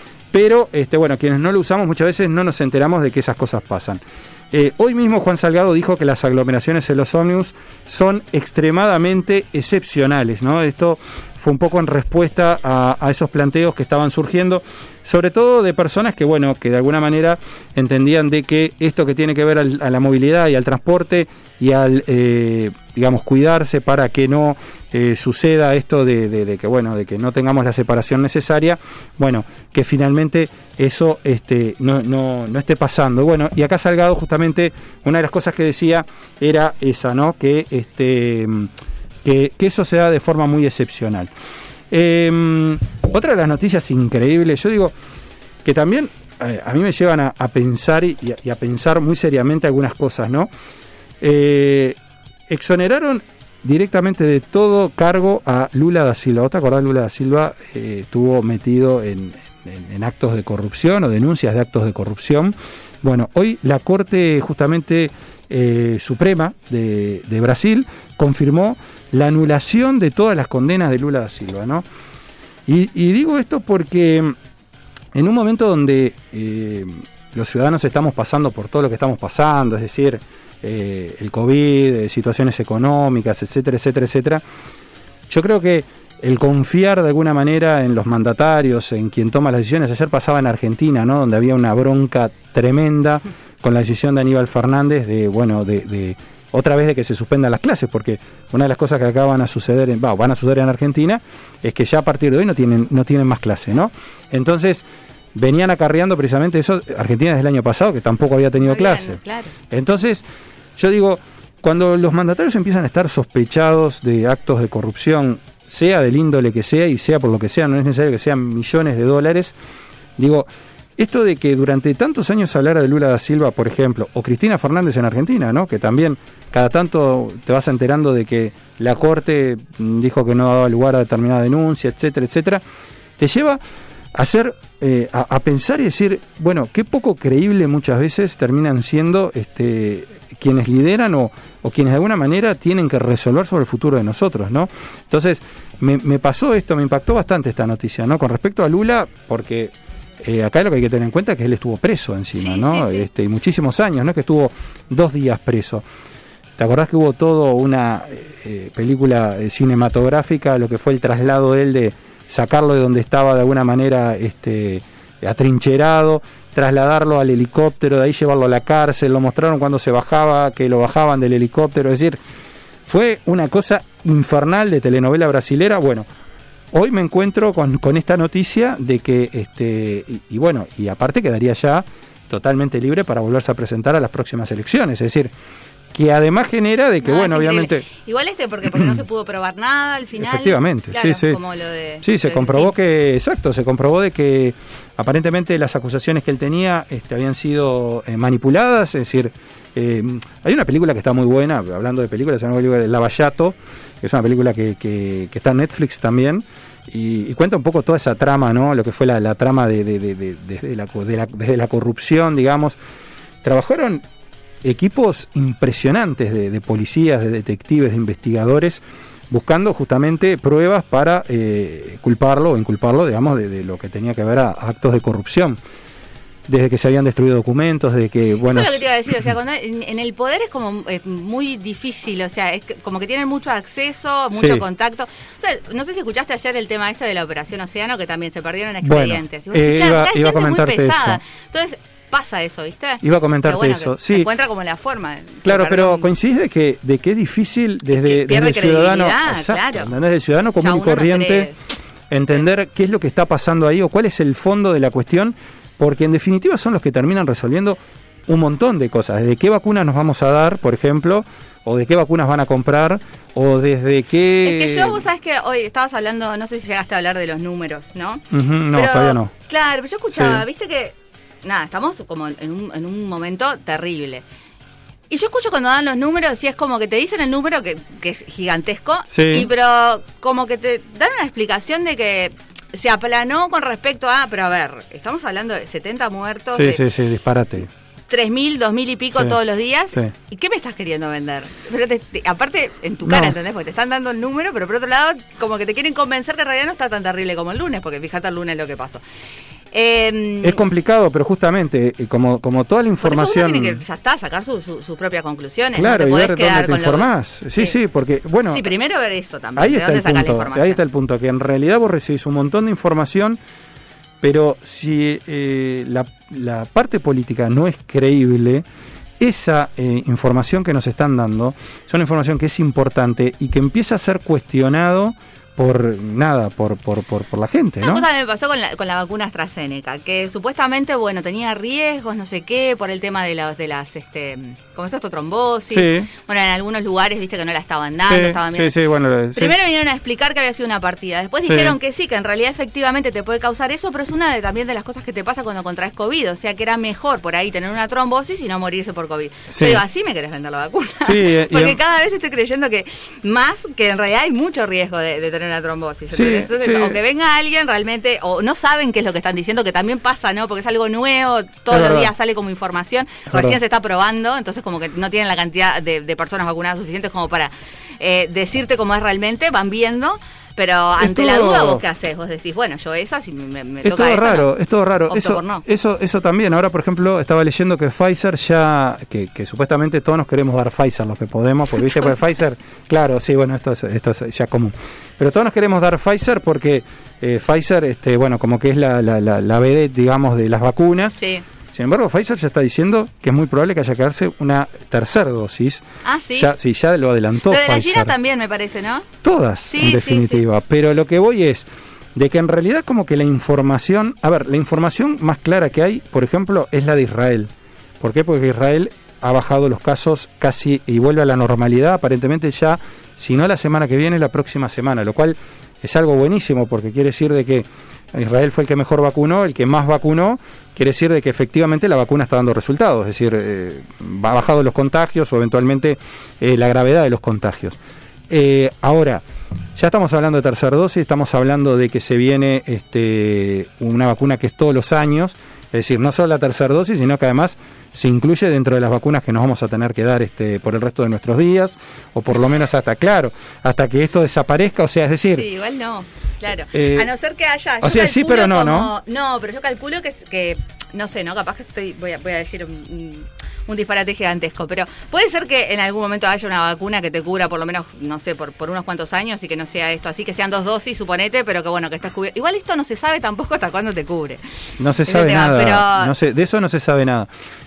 pero este, bueno, quienes no lo usamos muchas veces no nos enteramos de que esas cosas pasan. Eh, hoy mismo Juan Salgado dijo que las aglomeraciones en los ómnibus son extremadamente excepcionales, ¿no? Esto fue un poco en respuesta a, esos planteos que estaban surgiendo, sobre todo de personas que, bueno, que de alguna manera entendían de que esto que tiene que ver a la movilidad y al transporte y al, eh, digamos, cuidarse para que no eh, suceda esto de, que, bueno, de que no tengamos la separación necesaria, bueno, que finalmente eso este, no, no, no esté pasando. Bueno, y acá Salgado justamente una de las cosas que decía era esa, ¿no? Que este que, eso se da de forma muy excepcional. Eh, otra de las noticias increíbles, yo digo que también eh, a mí me llevan a, pensar y a, y a pensar muy seriamente algunas cosas, ¿no? Eh, exoneraron directamente de todo cargo a Lula da Silva. ¿Vos te acordás? Lula da Silva eh, estuvo metido en, en- actos de corrupción o denuncias de actos de corrupción. Bueno, hoy la Corte justamente eh, Suprema de, de Brasil confirmó la anulación de todas las condenas de Lula da Silva, ¿no? Y, digo esto porque en un momento donde eh, los ciudadanos estamos pasando por todo lo que estamos pasando, es decir, eh, el COVID, eh, situaciones económicas, etcétera, etcétera, etcétera, yo creo que el confiar de alguna manera en los mandatarios, en quien toma las decisiones, ayer pasaba en Argentina, ¿no? donde había una bronca tremenda con la decisión de Aníbal Fernández de, bueno, de, de otra vez de que se suspendan las clases, porque una de las cosas que acaban a suceder, en, va, van a suceder en Argentina, es que ya a partir de hoy no tienen, no tienen más clase, ¿no? Entonces, venían acarreando precisamente eso, Argentina desde el año pasado, que tampoco había tenido bien, clase. claro. Entonces, yo digo, cuando los mandatarios empiezan a estar sospechados de actos de corrupción, sea del índole que sea y sea por lo que sea, no es necesario que sean millones de dólares, digo, esto de que durante tantos años hablara de Lula da Silva, por ejemplo, o Cristina Fernández en Argentina, ¿no? Que también cada tanto te vas enterando de que la Corte dijo que no daba lugar a determinada denuncia, etcétera, etcétera, te lleva a hacer, eh, a, a pensar y decir, bueno, qué poco creíble muchas veces terminan siendo este, quienes lideran o, o quienes de alguna manera tienen que resolver sobre el futuro de nosotros, ¿no? Entonces, me, me pasó esto, me impactó bastante esta noticia, ¿no? Con respecto a Lula, porque eh, acá lo que hay que tener en cuenta es que él estuvo preso encima, Sí, ¿no? sí, sí. Este, y muchísimos años, ¿no? Es que estuvo dos días preso. ¿Te acordás que hubo todo una eh, película eh, cinematográfica, lo que fue el traslado de él de sacarlo de donde estaba de alguna manera este, atrincherado, trasladarlo al helicóptero, de ahí llevarlo a la cárcel, lo mostraron cuando se bajaba, que lo bajaban del helicóptero, es decir, fue una cosa infernal de telenovela brasilera. Bueno, hoy me encuentro con, esta noticia de que, este, y bueno, y aparte quedaría ya totalmente libre para volverse a presentar a las próximas elecciones, es decir, que además genera de que, No, bueno, obviamente... Igual este porque, porque no se pudo probar nada al final. Efectivamente, Claro, sí, sí. Como lo de, Sí, se de comprobó que, exacto, se comprobó de que aparentemente las acusaciones que él tenía este, habían sido eh, manipuladas, es decir, eh, hay una película que está muy buena, hablando de películas, se llama de Lavallato, que es una película que, que- que está en Netflix también, y, y cuenta un poco toda esa trama, ¿no? Lo que fue la, la trama de, de- de- de- la, la- desde la corrupción, digamos. Trabajaron equipos impresionantes de, de policías, de detectives, de investigadores, buscando justamente pruebas para eh, culparlo o inculparlo, digamos, de, de lo que tenía que ver a actos de corrupción. Desde que se habían destruido documentos, desde que, bueno... Eso es lo que te iba a decir, o sea, cuando en, en el poder es como eh, muy difícil, o sea, es como que tienen mucho acceso, mucho Sí. contacto. O sea, no sé si escuchaste ayer el tema este de la Operación Océano, que también se perdieron Bueno, expedientes. Y vos eh, claro, iba- a gente muy comentarte pesada. eso. Entonces, pasa eso, ¿viste? Iba a comentarte bueno, eso, sí. Se encuentra como la forma. Claro, pero un- coincide de que, de que es difícil desde, desde el ciudadano, exacto. Del ciudadano común y no corriente, entender qué es lo que está pasando ahí o cuál es el fondo de la cuestión, porque en definitiva son los que terminan resolviendo un montón de cosas, desde qué vacunas nos vamos a dar, por ejemplo, o de qué vacunas van a comprar, o desde qué... Es que yo, vos sabés que hoy estabas hablando, no sé si llegaste a hablar de los números, ¿no? No, Pero, todavía no. Claro, pero yo escuchaba, Sí. viste que, nada, estamos como en un, en un momento terrible. Y yo escucho cuando dan los números y es como que te dicen el número que, que es gigantesco, Sí. y pero como que te dan una explicación de que se aplanó con respecto a, pero a ver, estamos hablando de 70 muertos, Sí, de sí, sí, disparate. 3.000, 2.000 y pico Sí. todos los días. Sí. ¿Y qué me estás queriendo vender? Pero te- te- aparte, en tu cara, No. ¿entendés? Porque te están dando el número, pero por otro lado, como que te quieren convencer que en realidad no está tan terrible como el lunes, porque fíjate el lunes lo que pasó. Eh, Es complicado, pero justamente, eh, como, como toda la uno información... tiene que, ya está, sacar su- su- sus propias conclusiones. Claro, no te y ver quedar dónde te lo- informás. Sí, sí, porque, bueno... Sí, primero ver eso también. Ahí ¿De está, dónde el la punto, información? ahí está el punto, que en realidad vos recibís un montón de información, pero si eh, la, la parte política no es creíble, esa eh, información que nos están dando es una información que es importante y que empieza a ser cuestionado por nada, por, por, por, por la gente, Una ¿no? cosa me pasó con la, con la vacuna AstraZeneca, que supuestamente, bueno, tenía riesgos, no sé qué, por el tema de, las de las, este, como esto, trombosis. Sí. Bueno, en algunos lugares, viste que no la estaban dando, Sí, estaban sí, bien- sí, bueno. Primero vinieron a explicar que había sido una partida, después dijeron que sí, que en realidad efectivamente te puede causar eso, pero es una de, también de las cosas que te pasa cuando contraes COVID, o sea que era mejor por ahí tener una trombosis y no morirse por COVID. Pero así me querés vender la vacuna. Eh, y Porque cada vez estoy creyendo que más que en realidad hay mucho riesgo de, de tener una trombosis. Entonces, o que venga alguien realmente, o no saben qué es lo que están diciendo, que también pasa, ¿no? Porque es algo nuevo, todos los días sale como información, Es recién verdad. se está probando, entonces como que no tienen la cantidad de, de personas vacunadas suficientes como para eh, decirte cómo es realmente, van viendo, pero ante la duda vos qué haces, vos decís, bueno, yo esa, si me, me Es toca todo esa, raro, no. es todo raro. Opto Eso, por no. eso, eso también. Ahora, por ejemplo, estaba leyendo que Pfizer ya, que, que supuestamente todos nos queremos dar Pfizer los que podemos, porque viste, pues Pfizer, claro, sí, bueno, esto es, esto es ya común. Pero todos nos queremos dar Pfizer porque eh, Pfizer, este, bueno, como que es la, la, la, la vedette, digamos, de las vacunas. Sí. Sin embargo, Pfizer ya está diciendo que es muy probable que haya que darse una tercera dosis. Ah, sí. Ya, sí, ya lo adelantó Pero de la. China también me parece, ¿no? Todas, Sí, en sí, definitiva. Pero lo que voy es de que en realidad como que la información, a ver, la información más clara que hay, por ejemplo, es la de Israel. ¿Por qué? Porque Israel ha bajado los casos casi y vuelve a la normalidad, aparentemente ya, si no la semana que viene, la próxima semana, lo cual es algo buenísimo porque quiere decir de que Israel fue el que mejor vacunó, el que más vacunó, quiere decir de que efectivamente la vacuna está dando resultados, es decir, eh, ha bajado los contagios o eventualmente eh, la gravedad de los contagios. Eh, ahora, ya estamos hablando de tercera dosis, estamos hablando de que se viene este, una vacuna que es todos los años, es decir, no solo la tercera dosis, sino que además se incluye dentro de las vacunas que nos vamos a tener que dar este, por el resto de nuestros días, o por lo menos hasta, claro, hasta que esto desaparezca, o sea, es decir, Sí, igual no, claro. Eh, a no ser que haya. o sea, sí, pero no, como- No, pero yo calculo que, que no sé, ¿no? Capaz que estoy, voy a, voy a decir un, un disparate gigantesco, pero puede ser que en algún momento haya una vacuna que te cubra por lo menos, no sé, por, por unos cuantos años y que no sea esto así, que sean dos dosis, suponete, pero que bueno, que estés cubierto. Igual esto no se sabe tampoco hasta cuándo te cubre. No se sabe tema, nada. pero- No sé, de eso no se sabe nada.